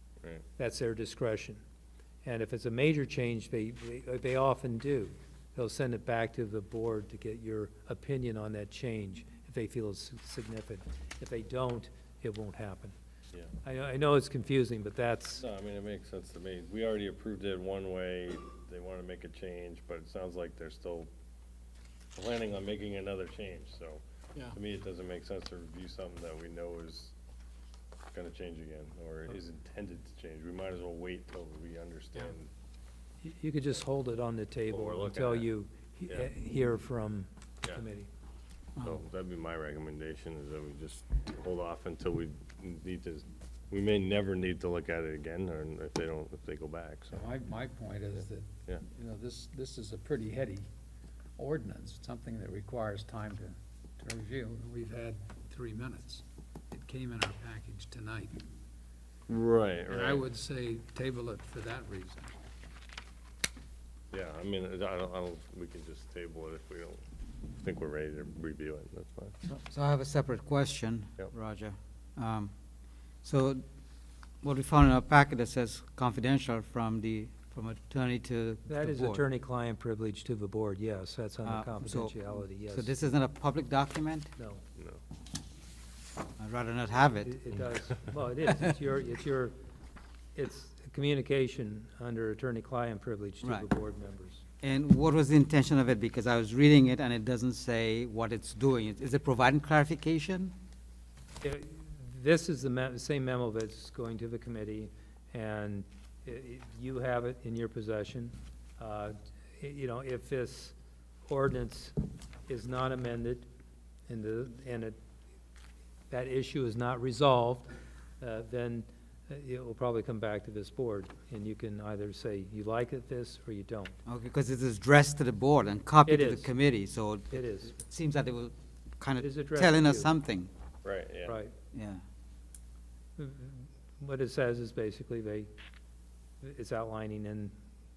Right. That's their discretion. And if it's a major change, they, they- uh, they often do. They'll send it back to the board to get your opinion on that change, if they feel it's significant. If they don't, it won't happen. Yeah. I know, I know it's confusing, but that's, No, I mean, it makes sense to me. We already approved it one way, they want to make a change, but it sounds like they're still planning on making another change, so. Yeah. To me, it doesn't make sense to review something that we know is going to change again, or is intended to change. We might as well wait till we understand. you- you could just hold it on the Well, we're table looking until at it. you he- uh, Yeah. hear from the Yeah. committee. So Uh-huh. that'd be my recommendation, is that we just hold off until we need to, we may never need to look at it again, or if they don't, if they go back, so. My, my point is that, Yeah. you know, this, this is a pretty heady ordinance, It's something that requires time to, to review, and we've had three minutes. It came in our package tonight, Right, and I would say table it for that reason. Yeah, I mean, I don't, I don't, we can just table it if we don't think we're ready to review it, that's fine. So- So I have a separate question, Yep. Roger. Um, So what we found in our packet that says confidential from the, from attorney to the board. That is attorney-client privilege to the board, yes, that's under Uh, so- confidentiality, yes. So this isn't a public document? No, No, I'd rather not have it it. it does, well, it is, it's your, it's your, it's communication under attorney-client privilege to the Right. board members. And what was the intention of it? Because I was reading it and it doesn't say what it's doing. Is- Is it providing clarification? Yeah, This is the me- same memo that's going to the committee, and i- i- you have it in your possession. Uh, y- You know, if this ordinance is not amended and the, and it, that issue is not resolved, uh, then uh, it will probably come back to this board, and you can either say you like it this or you don't. Okay, because it is addressed to the board and copied It to the is. committee, so It is, it seems that it was kind It is of addressed telling to us you. something, right, yeah. right. yeah. What it says is basically they, it's outlining in